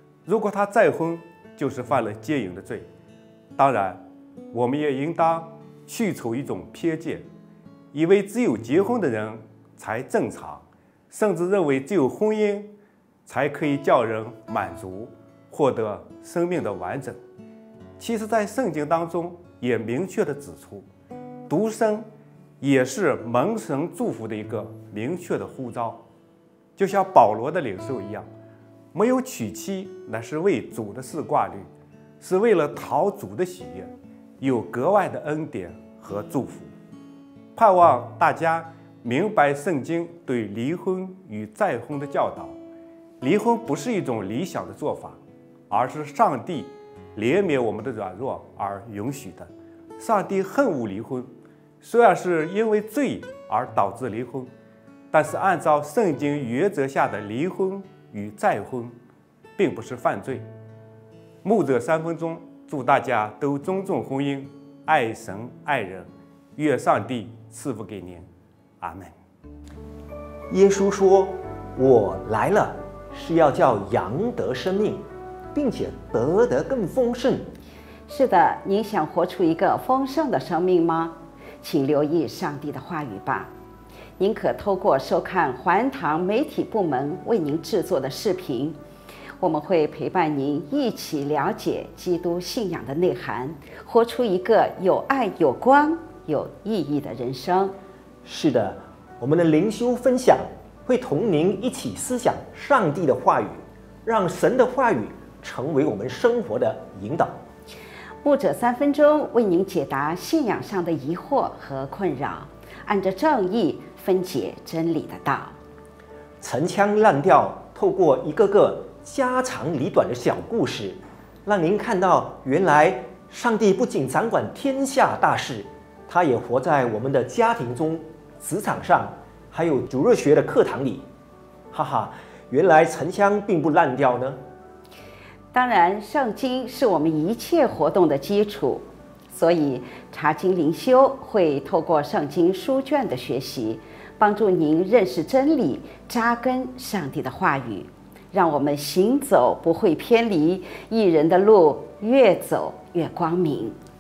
如果他再婚，就是犯了奸淫的罪。当然，我们也应当去除一种偏见，以为只有结婚的人才正常，甚至认为只有婚姻才可以叫人满足，获得生命的完整。其实，在圣经当中也明确地指出，独身也是蒙神祝福的一个明确的呼召，就像保罗的领受一样。没有娶妻，乃是为主的事挂虑，是为了讨主的喜悦；有格外的恩典和祝福。盼望大家明白圣经对离婚与再婚的教导。离婚不是一种理想的做法，而是上帝怜悯我们的软弱而允许的。上帝恨恶离婚，虽然是因为罪而导致离婚，但是按照圣经原则下的离婚与再婚，并不是犯罪。牧者三分钟，祝大家都尊重婚姻，爱神爱人，愿上帝赐福给您，阿门。耶稣说：“我来了，是要叫羊得生命，并且得得更丰盛。”是的，您想活出一个丰盛的生命吗？请留意上帝的话语吧。您可透过收看环堂媒体部门为您制作的视频，我们会陪伴您一起了解基督信仰的内涵，活出一个有爱、有光、有意义的人生。是的，我们的灵修分享会同您一起思想上帝的话语，让神的话语成为我们生活的引导。牧者三分钟为您解答信仰上的疑惑和困扰，按着正义分解真理的道。陈腔滥调，透过一个个家长里短的小故事，让您看到原来上帝不仅掌管天下大事，他也活在我们的家庭中、职场上，还有主日学的课堂里。哈哈，原来陈腔并不滥调呢。当然，圣经是我们一切活动的基础，所以查经灵修会透过圣经书卷的学习，帮助您认识真理，扎根上帝的话语，让我们行走不会偏离一人的路，越走越光明。